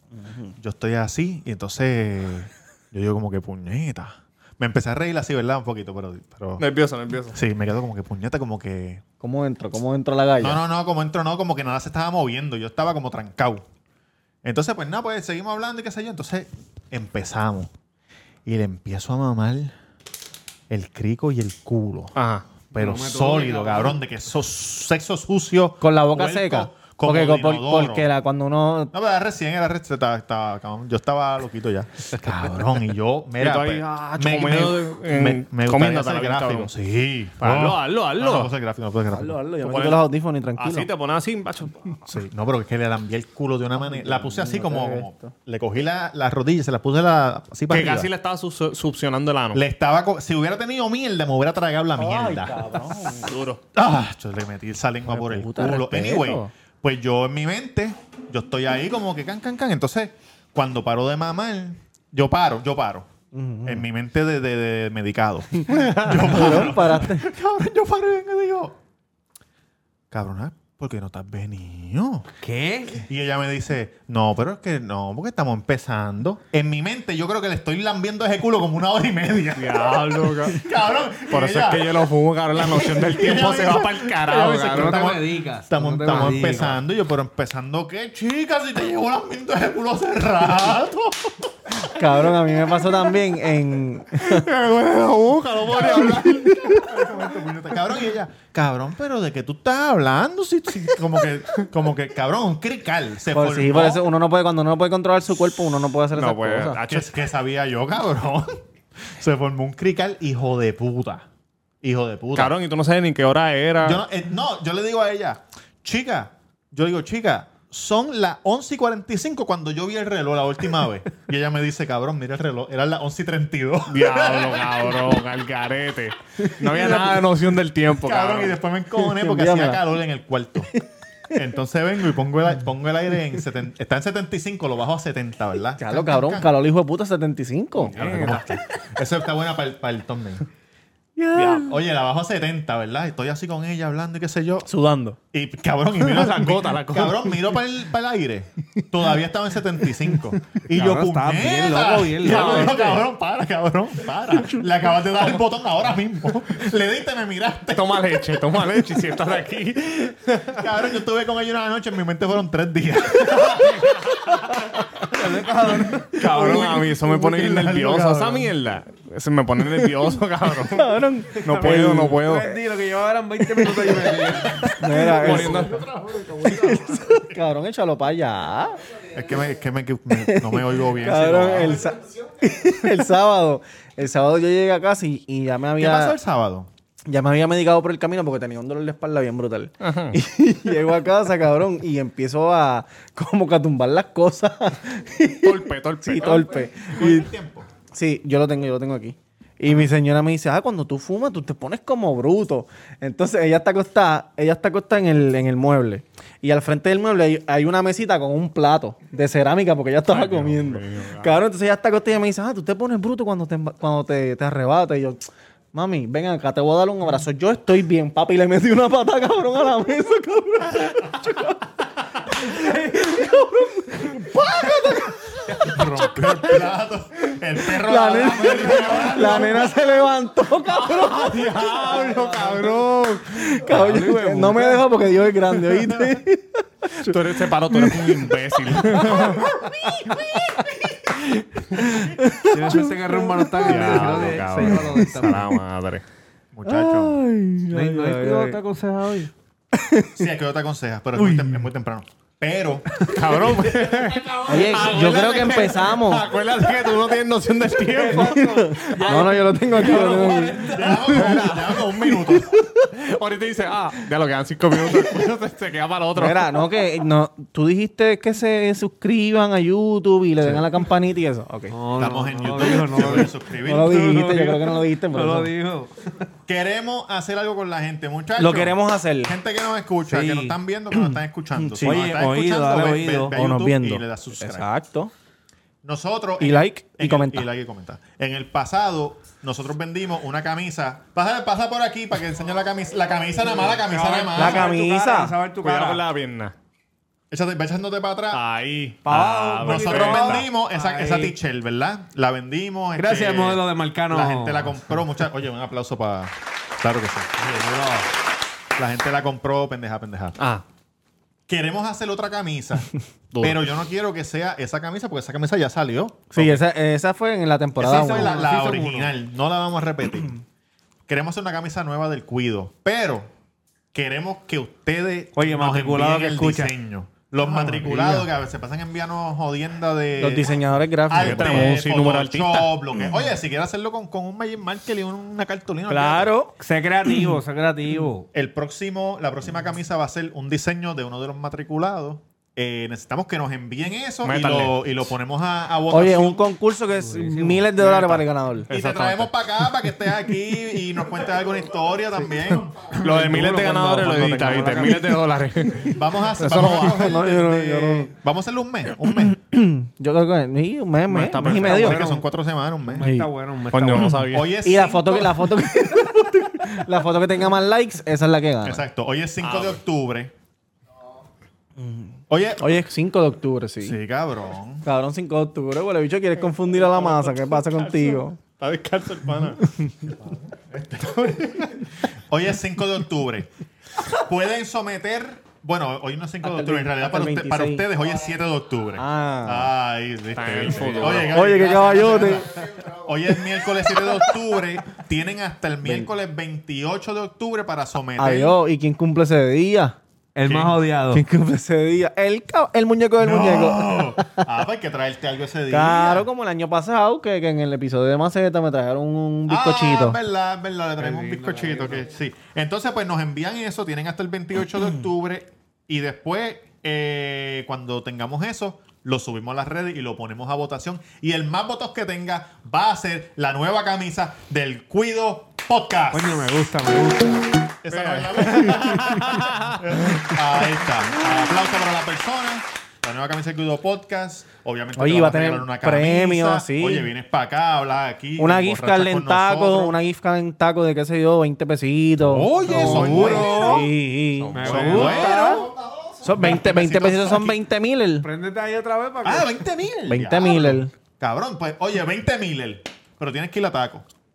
Yo estoy así y entonces yo digo como que puñeta. Me empecé a reír así, ¿verdad? Un poquito, pero, pero Nervioso, nervioso. sí, me quedo como que puñeta, como que ¿Cómo entro? ¿Cómo entro a la galla? No, no, no, como entró, no, como que nada se estaba moviendo. Yo estaba como trancado. Entonces, pues nada, pues seguimos hablando y qué sé yo. Entonces empezamos. Y le empiezo a mamar el crico y el culo. Ajá. Pero sólido, cabrón, de que eso sexo sucio. Con la boca huelco, seca. como Porque, de por- inodoro. porque la, cuando uno. No, pero era recién, era recién. Estaba, estaba- cabrón, yo estaba loquito ya. Cabrón, y yo, mira, Y tú ahí, pues, ah, me, me, comiendo de- me- en- me gustaría comiéndotela, hacer bien, gráfico. cabrón. Sí. Hazlo, No. hazlo, hazlo. No, no puedo hacer gráfico, no puedo hacer gráfico. Hablo, hablo, yo me pones- quito los audífonos y tranquilo. Así te pones así, macho. Sí, no, pero es que le lambié el culo de una manera. La puse así como. como- le cogí la, las rodillas, se las puse la, así para Que arriba. casi le estaba su- su- succionando el ano. Le estaba. co- Si hubiera tenido mierda, me hubiera tragado la mierda. Duro. Ah, yo le metí esa lengua por el puta, culo. respeto. Anyway, pues yo en mi mente, yo estoy ahí como que can, can, can. Entonces, cuando paro de mamar, yo paro, yo paro. En mi mente de, de- de medicado. yo paro. Cabrón, paraste. Cabrón, yo paro y vengo y digo. Cabrón, ah, ¿por qué no estás venido? ¿Qué? Y ella me dice, no, pero es que no, porque estamos empezando. En mi mente yo creo que le estoy lambiendo ese culo como una hora y media. Diablo, cabrón. Cabrón. Por Y eso es ella- que yo lo fumo, cabrón. La noción del tiempo se va para el carajo, Ella me dice, cabrón. No te Estamos- me digas. Estamos, no te estamos me digas. empezando. Y yo, pero empezando, ¿qué, chica? Si te llevo lambiendo ese culo hace rato. Cabrón, a mí me pasó también en. cabrón, y ella, cabrón, pero ¿de qué tú estás hablando? Si, si- como, que, como que, cabrón, un crical. Se Por, sí, formó. por eso uno no puede, cuando uno no puede controlar su cuerpo, uno no puede hacer esas No, pues, cosas. ¿Qué, qué sabía yo, cabrón? Se formó un crical hijo de puta. Hijo de puta. Cabrón, y tú no sabes ni qué hora era. Yo no, eh, no, yo le digo a ella, chica, yo digo, chica, son las 11 y 45 cuando yo vi el reloj la última vez. Y ella me dice, cabrón, mira el reloj, eran las 11 y 32. Diablo, cabrón, al garete. No había nada de noción del tiempo, Cabrón, y cabrón. después me encojoné porque Envíamela. hacía calor en el cuarto. Entonces vengo y pongo el, pongo el aire en 70. Está en 75, lo bajo a 70, ¿verdad? Claro, cabrón, calor hijo de puta 75. Claro que como- Eso está buena para el, para el thumbnail. Ya, Oye, la bajo a 70, ¿verdad? Estoy así con ella hablando y qué sé yo. Sudando. Y cabrón, y miro La gota, la gota. Cabrón, miro para el, para el aire. Todavía estaba en 75. Y Cabrón, yo, estaba puñeta. bien loco, bien Y yo, loco, "No, cabrón, para, cabrón, para. Le acabas de dar el botón ahora mismo. Le diste, me miraste. Toma leche, toma leche. Si estás aquí, Cabrón, yo estuve con ella una noche, en mi mente fueron tres días. cabrón, a mí eso me pone Uy, qué bien largo, nervioso. Esa cabrón. mierda. Eso me pone nervioso, cabrón. Cabrón. No puedo, no puedo. Perdí, lo que llevaba eran 20 minutos y me Mira, eso. Poniendo- cabrón, échalo para allá. Es que, me, es que me- que me- no me oigo bien. Cabrón, si lo hago. el, sa- el sábado. El sábado yo llegué a casa y, y ya me ¿Qué pasó había. el sábado? Ya me había medicado por el camino porque tenía un dolor de espalda bien brutal. Y llego a casa, cabrón, y empiezo a como que a tumbar las cosas. Torpe, torpe. sí, torpe. Y- sí, yo lo tengo, yo lo tengo aquí. Y mi señora me dice, ah, cuando tú fumas, tú te pones como bruto. Entonces ella está acostada, ella está acostada en el, en el mueble. Y al frente del mueble hay, hay una mesita con un plato de cerámica porque ella estaba comiendo. cabrón, entonces ella está acostada y me dice, ah, tú te pones bruto cuando te, emba- cuando te, te arrebatas. Y yo, mami, ven acá, te voy a dar un abrazo. Yo estoy bien, papi. Y le metí una pata, cabrón, a la mesa, cabrón. Rompió el plato. El perro La la nena, la nena se levantó, cabrón. Diablo, cabrón. Cabrón, yo- no me dejó porque Dios es grande, ¿oíste? Tú eres separado, tú eres un imbécil. Tienes que agarrar un mano tan Diablo, grande. Se cabrón. lleva lo de A esta mano. la madre. Muchacho. No hay no hay cuidado, te aconseja hoy. Sí, es que yo te aconsejas, pero es muy, tem- es muy temprano. Pero, Cabrón, Oye, Ah, yo creo que empezamos. acuérdate que tú no tienes noción del tiempo. No, no, yo lo tengo aquí. lo tengo aquí. llevamos como- llevamos como un minuto. Ahorita dice, ah, ya lo quedan cinco minutos. Acuérdate, Se queda para otro. Mira, no, que no, tú dijiste que se suscriban a YouTube y le den a la campanita y eso. Ok. No Estamos en no lo YouTube. dijo, no se lo pueden dijo. suscribir. lo dijiste, No lo yo creo digo. que no lo dijiste. por No eso. lo dijo. Queremos hacer algo con la gente, muchachos. Lo queremos hacer. Gente que nos escucha, Sí. que nos están viendo, que nos están escuchando. Sí. nos Oye, están oído, escuchando, dale ve- ve- oído. ve a O nos YouTube viendo. Y le das subscribe. Exacto. Nosotros. Y en- like y en el- comenta. Y like y comenta. En el pasado, nosotros vendimos una camisa. Pasa, pasa por aquí para que enseñe la camisa. La camisa nada más, la camisa nada más. La cam- camisa. Saber tu Cuidado con cara. la pierna. Échate, ve echándote para atrás. Ahí. Pa' abajo, Ah, un poquito Nosotros Ahí. vendimos esa, Ahí. esa t-shirt, ¿verdad? La vendimos. este, Gracias, modelo de Marcano. La gente la compró, muchachos. Oye, un aplauso para. Claro que sí. La gente la compró, pendeja, pendeja. Ah, Queremos hacer otra camisa, Duro. pero yo no quiero que sea esa camisa porque esa camisa ya salió. Sí, esa, esa fue en la temporada Esa fue 1. la, la Season uno. original, no la vamos a repetir. queremos hacer una camisa nueva del Cuido, pero queremos que ustedes Oye, matriculado envíen que escucha. diseño. Los matriculados que a veces pasan enviando jodienda de Ah, Los diseñadores arte, gráficos. Arte. tenemos un sinnúmero Mm. de Photoshop, artistas. lo que- Oye, si quieres hacerlo con, con un Magic Marker y una cartulina. olvídate. Claro. Sé creativo, sé creativo. El próximo, la próxima camisa va a ser un diseño de uno de los matriculados. Eh, necesitamos que nos envíen eso y Métanle. lo, y lo ponemos a, a votación. Oye, un concurso que es miles de dólares para el ganador. y te traemos para acá para que estés aquí y nos cuentes alguna historia también. lo de miles de ganadores lo cuando edita, tengamos ¿viste? la Miles de dólares. Vamos a hacer. Vamos, a hacer no, yo no- este- yo no. vamos a hacerlo un mes. Un mes. Yo creo que ni un mes, mes, está mes y perfecto. medio. Porque son cuatro semanas, un mes. Sí. Está bueno, me está Coño, bueno. no sabía. Hoy es Y la cinco- foto, que, la, foto que, la foto que tenga más likes, esa es la que gana. Ah, Exacto. Hoy es 5 de octubre. Oye, Hoy es 5 de octubre, sí. sí, cabrón. Cabrón, 5 de octubre, huele bicho, quieres confundir a la masa. ¿Qué pasa contigo? Está descalzo el pana. Hoy es 5 de octubre. Pueden someter. Bueno, hoy no es 5 de Hasta el octubre, en vein- realidad hasta para, el usted- para 26. ustedes hoy es 7 de octubre. Ah. Ay, viste, Está en el viste. futuro. Gaby, Oye, qué gracias. caballote. Hoy es miércoles 7 de octubre. Tienen hasta el miércoles 28 de octubre para someter. Adiós. ¿Y quién cumple ese día? El más odiado. ¿Quién cumple ese día? El, ca- el muñeco del ¡No! muñeco. Ah, pues hay que traerte algo ese día. Claro, como el año pasado, que, que en el episodio de Maceta me trajeron un Ah, bizcochito. es verdad, es verdad, le traemos un bizcochito. Que, sí. Entonces, pues nos envían eso, tienen hasta el 28 de octubre y después, eh, cuando tengamos eso, lo subimos a las redes y lo ponemos a votación. Y el más votos que tenga va a ser la nueva camisa del Cuido Podcast. Coño, me gusta, me gusta. Esa no es la Ahí está. Aplauso para la persona. La nueva camisa del Cuido Podcast. Obviamente, Oye, te va a vamos tener regalar una camisa. premios, sí. Oye, vienes para acá, hablas aquí. una te gift card emborrachas en con taco, nosotros. una gift card en taco de qué sé yo, 20 pesitos. Oye, Son son buenos. buenos. Sí. Son Me buenos. Son gusta. buenos. Son 20, 20 Pesitos pesitos son aquí. 20 mil. Préndete ahí otra vez para que. Ah, 20 mil. 20 mil. Cabrón, pues, oye, 20 mil. Pero tienes que ir a taco.